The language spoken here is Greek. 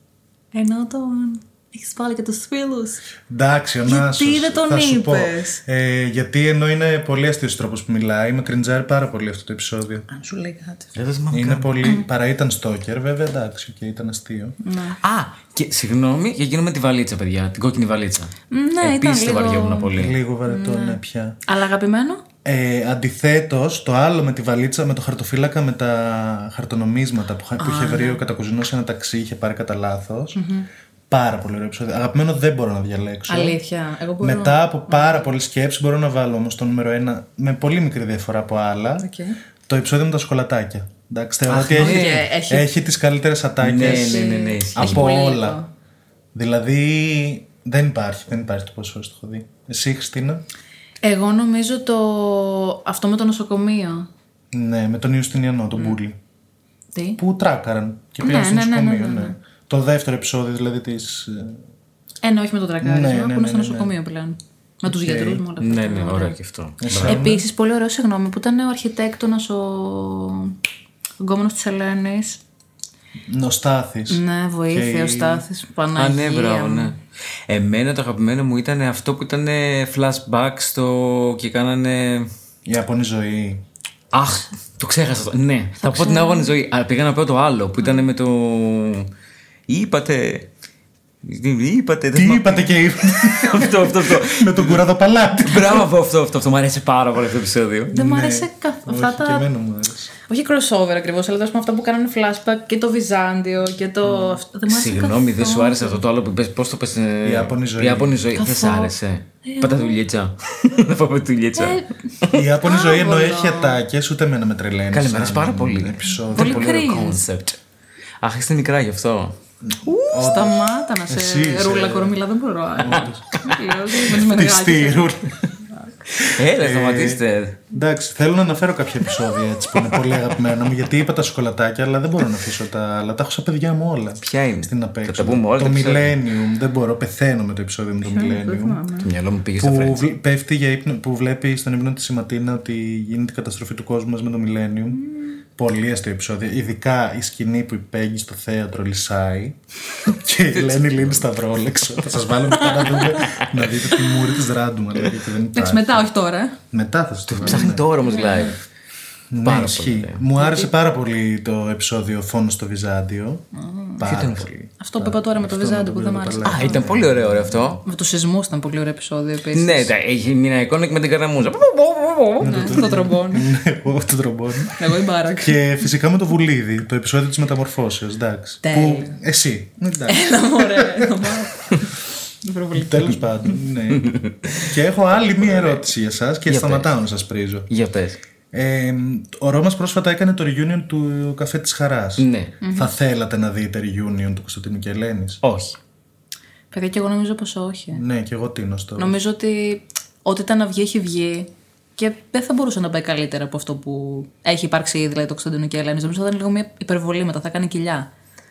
Ενώ τον. Έχει βάλει και του φίλου. Εντάξει, ο Νάσος, δεν τον θα σου πω. είπες? Ε, γιατί ενώ είναι πολύ αστείο τρόπο που μιλάει, με κριντζάρει πάρα πολύ αυτό το επεισόδιο. Αν σου λέει κάτι. Είναι πολύ. παρά ήταν στόκερ, βέβαια, εντάξει, και ήταν αστείο. Α, και συγγνώμη, και γίνω με τη βαλίτσα, παιδιά. Την κόκκινη βαλίτσα. Ναι, ήταν Επίση το λίγο. βαριόμουν πολύ. Λίγο βαρετό, ναι, πια. Αλλά αγαπημένο. Ε, Αντιθέτω, το άλλο με τη βαλίτσα, με το χαρτοφύλακα, με τα χαρτονομίσματα που, χα- που είχε βρει ο κατακουζινό σε ένα ταξί, είχε πάρει κατά λάθος. Πάρα πολύ ωραίο επεισόδιο. Αγαπημένο δεν μπορώ να διαλέξω. Αλήθεια. Εγώ μπορώ. Μετά από πάρα πολλή σκέψη, μπορώ να βάλω όμω το νούμερο 1 με πολύ μικρή διαφορά από άλλα. Οκ. Το επεισόδιο με τα σοκολατάκια. Εντάξει, θεωρώ ότι ναι. έχει, Έχει- έχει... τι καλύτερε ατάκε Ναι, ναι, ναι, ναι. Έχει από πολύ υλικό. όλα. Δηλαδή δεν υπάρχει, δεν υπάρχει το πόσο φορέ το έχω δει. Εσύ, Χριστίνα. Εγώ νομίζω το. αυτό με το νοσοκομείο. Ναι, με τον Ιουστινιανό, τον Μπούλι. Τι. Που τράκαραν και πήγαν Ναι, στο ναι, ναι, ναι, νοσοκομείο. ναι, ναι. ναι. Το δεύτερο επεισόδιο δηλαδή τη. Ε, ναι, όχι με το τρακάρισμα, Ναι, ναι, που είναι στο ναι, ναι, ναι. νοσοκομείο πλέον. Με του γιατρού μου όλα αυτά. Ναι, ναι, ωραίο και αυτό. Επίση, πολύ ωραίο, συγγνώμη, που ήταν ο αρχιτέκτονα ο, ο γκόμενο τη Ελένη. Νοστάθη. Ναι, βοήθεια, ο Στάθη. Παναγία. Ανέβρα, μου. ναι. Εμένα το αγαπημένο μου ήταν αυτό που ήταν flashback στο. και κάνανε. Η Ιαπωνή ζωή. Αχ, το ξέχασα αυτό. Ναι, θα πω την άγωνη ζωή. Αλλά πήγα να πω το άλλο που ήταν με το. Είπατε. Τι είπατε. δεν Τι θυμάμαι. είπατε και είπατε. αυτό, αυτό, αυτό. με τον κουράδο παλάτι. Μπράβο αυτό, αυτό, αυτό. Μ' αρέσει πάρα πολύ αυτό το επεισόδιο. Δεν μου άρεσε καθόλου. Αυτά Και τα. εμένα μου άρεσε. Όχι crossover ακριβώ, αλλά τέλο αυτά που κάνανε flashback και το Βυζάντιο και το. αυτό. Δεν μου άρεσε Συγγνώμη, δεν σου άρεσε αυτό το άλλο που πες, Πώ το πες ε, Η Άπωνη ζωή. Η Άπωνη ζωή. Δεν σ' άρεσε. Ε, Πατά δουλίτσα. Να πάμε δουλίτσα. Η Ιάπωνη ζωή ενώ έχει ατάκε, ούτε εμένα με τρελαίνει. Καλή, μ' σαν αρέσει Ε, πάρα πολύ. ε, επεισόδιο. Πολύ ωραίο cringe. concept. Αχ, είστε μικρά γι' αυτό. Σταμάτα να Εσύ σε είσαι. ρούλα κορμίλα, δεν μπορώ. άλλο. Κυρίως με τις Τη μενεγάκες. στήρουν. Έλα, Ε, Ε, σταματήστε. Εντάξει, θέλω να αναφέρω κάποια επεισόδια έτσι που είναι πολύ αγαπημένα μου, γιατί είπα τα σοκολατάκια, αλλά δεν μπορώ να αφήσω τα άλλα. Τα έχω στα παιδιά μου όλα. Ποια είναι? Στην απέξω. Θα τα πούμε όλα Το τα επεισόδια. Millennium. Δεν μπορώ, πεθαίνω με το επεισόδιο με το Millennium. Το μυαλό μου πήγε στο Που Friends. βλέ- πέφτει για ύπνο, που βλέπει στον ύπνο τη η Ματίνα ότι γίνεται η καταστροφή του κόσμου μας με το Millennium. Πολύ αστείο επεισόδιο. Ειδικά η σκηνή που η Πέγγι στο θέατρο λυσάει και η Ελένη λύνει σταυρόλεξο. Θα σα βάλω μετά να δούμε να δείτε τη μούρη τη Ράντου, αλλά γιατί δεν Εντάξει, υπάρχει. μετά, όχι τώρα. ε. Μετά θα σα το βάλω. Ψάχνει ναι. τώρα όμω live. Ναι, Πάρα ισχύει. πολύ. Μου άρεσε πάρα πολύ το επεισόδιο Φόνο στο Βυζάντιο. Πάρα πολύ. Αυτό που είπα τώρα με το Βυζάντιο που δεν μ' άρεσε. παλάει. Α, ήταν πολύ ωραίο ρε αυτό. Με του σεισμού ήταν πολύ ωραίο επεισόδιο επίση. Ναι, τα- έχει μια εικόνα και με την καραμούζα. Ναι, το τρομπόν. Ναι, εγώ το τρομπόνι. Εγώ η Μπάρακ. Και φυσικά με το Βουλίδι, το επεισόδιο τη μεταμορφώσεω. Εντάξει. Τέλεια. Που εσύ. Εντάξει. Έλα μωρέ. έλα, μωρέ. Προβολή. Τέλο πάντων. Ναι. και έχω άλλη μία ερώτηση για εσά και σταματάω να σα πρίζω. Για πες. Ε, ο Ρώμα πρόσφατα έκανε το reunion του Καφέ τη Χαρά. Ναι. Θα θέλατε να δείτε reunion του Κωνσταντίνου και Ελένη. Όχι. Παιδιά, και εγώ νομίζω πω όχι. Ναι, και εγώ τίνω στο. Νομίζω ότι ό,τι ήταν να βγει, έχει βγει. Και δεν θα μπορούσε να πάει καλύτερα από αυτό που έχει υπάρξει ήδη, δηλαδή το Κωνσταντίνο και η Ελένη. Νομίζω θα ήταν λίγο μια υπερβολή μετά, θα κάνει κοιλιά.